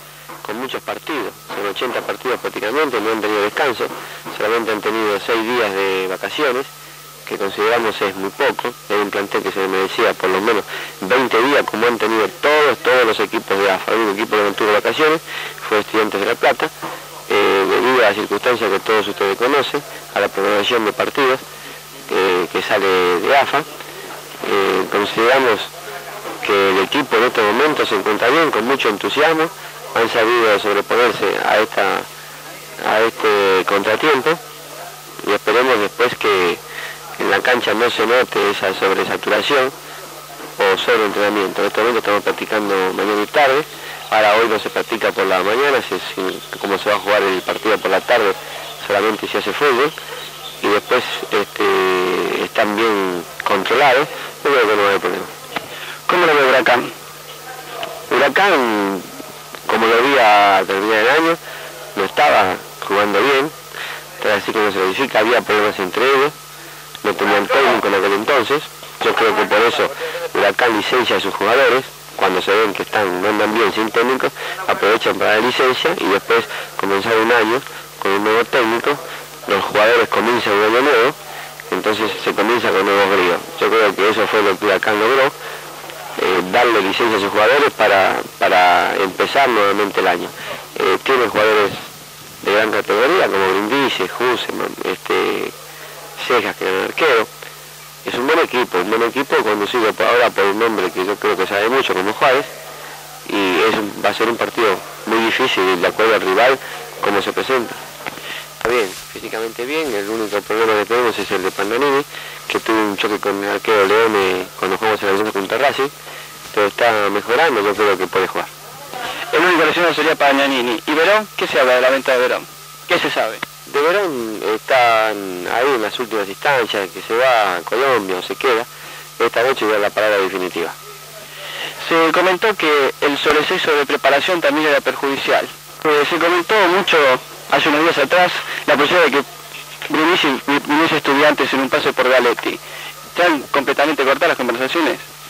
con muchos partidos, son 80 partidos prácticamente, no han tenido descanso, solamente han tenido 6 días de vacaciones, que consideramos es muy poco, es un plantel que se merecía por lo menos 20 días como han tenido todos, todos los equipos de AFA, el equipo que no tuvo vacaciones fue Estudiantes de La Plata, eh, debido a las circunstancias que todos ustedes conocen, a la programación de partidos que sale de AFA, eh, consideramos que el equipo en este momento se encuentra bien, con mucho entusiasmo, han sabido sobreponerse a, esta, a este contratiempo. Y esperemos después que en la cancha no se note esa sobresaturación o sobreentrenamiento. En este momento estamos practicando mañana y tarde, ahora hoy no se practica por la mañana, como se va a jugar el partido por la tarde, solamente se hace fútbol y después este, están bien controlados, yo creo que no hay problema. ¿Cómo lo ve Huracán? Huracán como lo vi a terminar el año, no estaba jugando bien, así que no se verifica, había problemas entre ellos, no tenían técnico en aquel entonces, yo creo que por eso Huracán licencia a sus jugadores, cuando se ven que están, no andan bien sin técnico, aprovechan para la licencia y después comenzar un año con un nuevo técnico, los jugadores comienzan año nuevo, entonces se comienza con nuevos bríos. Yo creo que eso fue lo que Huracán logró, eh, darle licencia a sus jugadores para, para empezar nuevamente el año. Eh, tiene jugadores de gran categoría como Brindisi, Huseman, este, Cejas, que era el arquero. Es un buen equipo, un buen equipo conducido por ahora por un hombre que yo creo que sabe mucho como Juárez y es, va a ser un partido muy difícil de acuerdo al rival como se presenta. Bien, físicamente bien, el único problema que tenemos es el de Pandanini, que tuvo un choque con el arquero Leone cuando jugamos en la segunda contra Racing, pero está mejorando, yo creo que puede jugar. El único lesionado sería Pagnanini. ¿Y Verón? ¿Qué se habla de la venta de Verón? ¿Qué se sabe? De Verón están ahí en las últimas instancias, que se va a Colombia o se queda. Esta noche ya la parada definitiva. Se comentó que el sobreexceso de preparación también era perjudicial. Eh, se comentó mucho hace unos días atrás la posibilidad de que viniese estudiantes en un pase por Galetti. ¿Están completamente cortadas las conversaciones?